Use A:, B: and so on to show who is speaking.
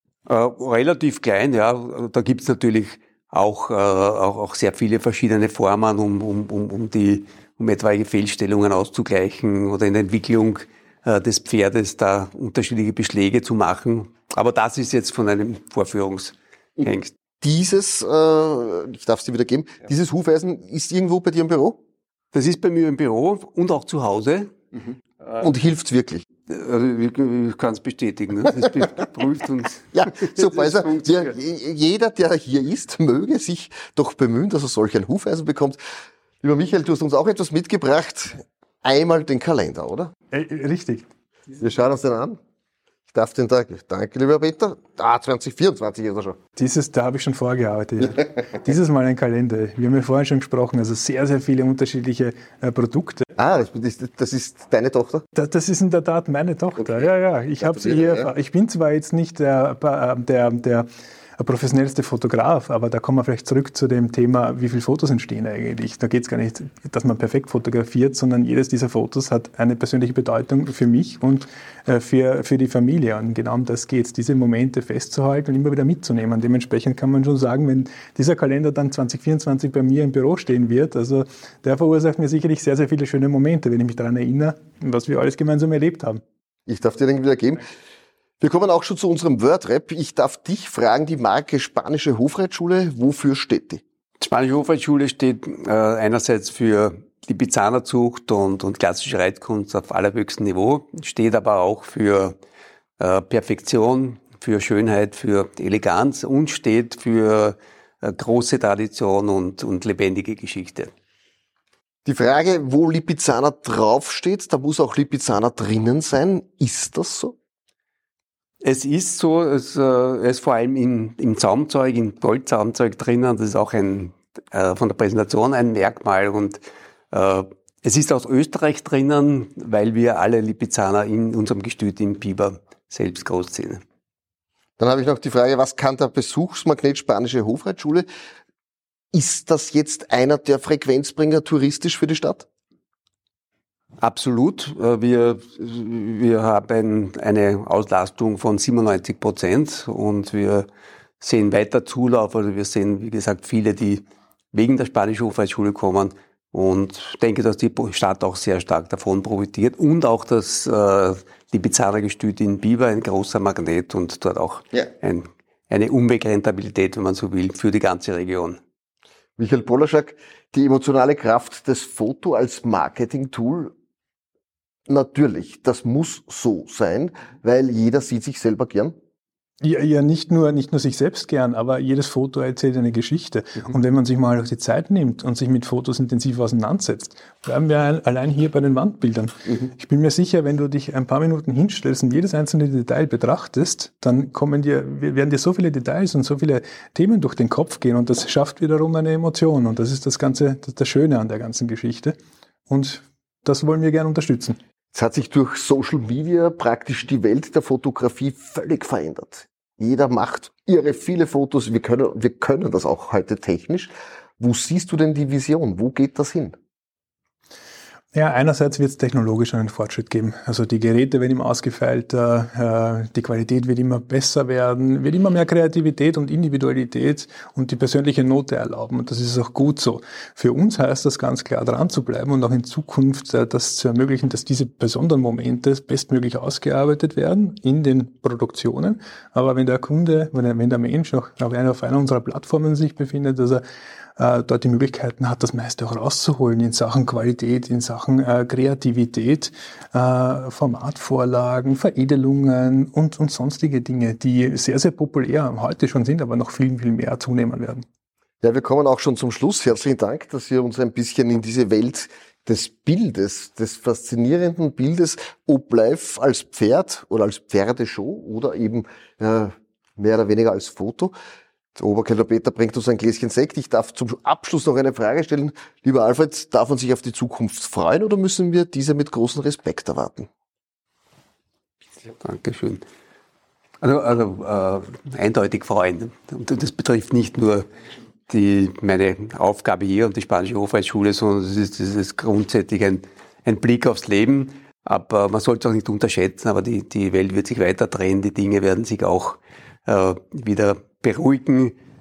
A: Äh, relativ klein, ja. Da gibt's natürlich auch, äh, auch, auch sehr viele verschiedene Formen, um, um, um, um, die, um etwaige Fehlstellungen auszugleichen oder in der Entwicklung äh, des Pferdes da unterschiedliche Beschläge zu machen. Aber das ist jetzt von einem Vorführungshengst.
B: Dieses, äh, ich darf es dir wieder geben, ja. dieses Hufeisen ist irgendwo bei dir im Büro?
A: Das ist bei mir im Büro und auch zu Hause.
B: Mhm. Und hilft's wirklich?
A: Also ich kann es bestätigen. Ne? Das ist geprüft und
B: ja, super. Also der, jeder, der hier ist, möge sich doch bemühen, dass er solch ein Hufeisen bekommt. Lieber Michael, du hast uns auch etwas mitgebracht. Einmal den Kalender, oder?
C: Äh, richtig.
B: Wir schauen uns den an darf den Tag. Danke, lieber Peter. Ah, 2024 ist er schon.
C: Dieses, da habe ich schon vorgearbeitet. Ja. Dieses Mal ein Kalender. Wir haben ja vorhin schon gesprochen, also sehr, sehr viele unterschiedliche äh, Produkte.
B: Ah, das, ist deine Tochter?
C: Das, das, ist in der Tat meine Tochter. Okay. Ja, ja. Ich, hab's hier, ja. ich bin zwar jetzt nicht der, äh, der, der professionellste Fotograf, aber da kommen wir vielleicht zurück zu dem Thema, wie viele Fotos entstehen eigentlich. Da geht es gar nicht, dass man perfekt fotografiert, sondern jedes dieser Fotos hat eine persönliche Bedeutung für mich und äh, für, für die Familie. Und genau um das geht es, diese Momente festzuhalten und immer wieder mitzunehmen. Dementsprechend kann man schon sagen, wenn dieser Kalender dann 2024 bei mir im Büro stehen wird, also der verursacht mir sicherlich sehr, sehr viele schöne Momente, wenn ich mich daran erinnere, was wir alles gemeinsam erlebt haben.
B: Ich darf dir den wieder geben. Wir kommen auch schon zu unserem Wordrap. Ich darf dich fragen, die Marke Spanische Hofreitschule, wofür steht die?
A: Die Spanische Hofreitschule steht äh, einerseits für die Bizzanerzucht und, und klassische Reitkunst auf allerhöchstem Niveau, steht aber auch für äh, Perfektion, für Schönheit, für Eleganz und steht für äh, große Tradition und, und lebendige Geschichte.
B: Die Frage, wo Lipizzaner draufsteht, da muss auch Lipizzaner drinnen sein. Ist das so?
A: Es ist so, es äh, ist vor allem in, im Zaumzeug, im Goldzaumzeug drinnen. Das ist auch ein, äh, von der Präsentation ein Merkmal. Und äh, es ist aus Österreich drinnen, weil wir alle Lipizzaner in unserem Gestüt im Biber selbst großziehen.
B: Dann habe ich noch die Frage, was kann der Besuchsmagnet Spanische Hofreitschule? Ist das jetzt einer der Frequenzbringer touristisch für die Stadt?
A: Absolut. Äh, wir, wir haben eine Auslastung von 97 Prozent und wir sehen weiter Zulauf. Also wir sehen, wie gesagt, viele, die wegen der Spanischen Hofreitschule kommen und denke, dass die Stadt auch sehr stark davon profitiert und auch das äh, die Gestüt in Biber ein großer Magnet und dort auch ja. ein, eine Unbegrenztabilität, wenn man so will, für die ganze Region.
B: Michael Polaschak, die emotionale Kraft des Foto als Marketing-Tool Natürlich, das muss so sein, weil jeder sieht sich selber gern.
C: Ja, ja, nicht nur, nicht nur sich selbst gern, aber jedes Foto erzählt eine Geschichte. Mhm. Und wenn man sich mal auch die Zeit nimmt und sich mit Fotos intensiv auseinandersetzt, bleiben wir allein hier bei den Wandbildern. Mhm. Ich bin mir sicher, wenn du dich ein paar Minuten hinstellst und jedes einzelne Detail betrachtest, dann kommen dir, werden dir so viele Details und so viele Themen durch den Kopf gehen und das schafft wiederum eine Emotion. Und das ist das Ganze, das, das Schöne an der ganzen Geschichte. Und das wollen wir gerne unterstützen.
B: Es hat sich durch Social Media praktisch die Welt der Fotografie völlig verändert. Jeder macht irre viele Fotos. Wir können, wir können das auch heute technisch. Wo siehst du denn die Vision? Wo geht das hin?
C: Ja, einerseits wird es technologisch einen Fortschritt geben. Also die Geräte werden immer ausgefeilter, äh, die Qualität wird immer besser werden, wird immer mehr Kreativität und Individualität und die persönliche Note erlauben. Und das ist auch gut so. Für uns heißt das ganz klar dran zu bleiben und auch in Zukunft äh, das zu ermöglichen, dass diese besonderen Momente bestmöglich ausgearbeitet werden in den Produktionen. Aber wenn der Kunde, wenn der Mensch einer, auf einer unserer Plattformen sich befindet, dass er äh, dort die Möglichkeiten hat, das meiste auch rauszuholen in Sachen Qualität, in Sachen äh, Kreativität, äh, Formatvorlagen, Veredelungen und, und sonstige Dinge, die sehr, sehr populär heute schon sind, aber noch viel, viel mehr zunehmen werden.
B: Ja, wir kommen auch schon zum Schluss. Herzlichen Dank, dass Sie uns ein bisschen in diese Welt des Bildes, des faszinierenden Bildes, ob live als Pferd oder als Pferdeshow oder eben äh, mehr oder weniger als Foto der Oberkeller Peter bringt uns ein Gläschen Sekt. Ich darf zum Abschluss noch eine Frage stellen. Lieber Alfred, darf man sich auf die Zukunft freuen oder müssen wir diese mit großem Respekt erwarten?
A: Dankeschön. Also, also äh, eindeutig freuen. Und das betrifft nicht nur die, meine Aufgabe hier und die Spanische Hofreitschule, sondern es ist, das ist grundsätzlich ein, ein Blick aufs Leben. Aber man sollte es auch nicht unterschätzen, aber die, die Welt wird sich weiter drehen, die Dinge werden sich auch äh, wieder beruhigen.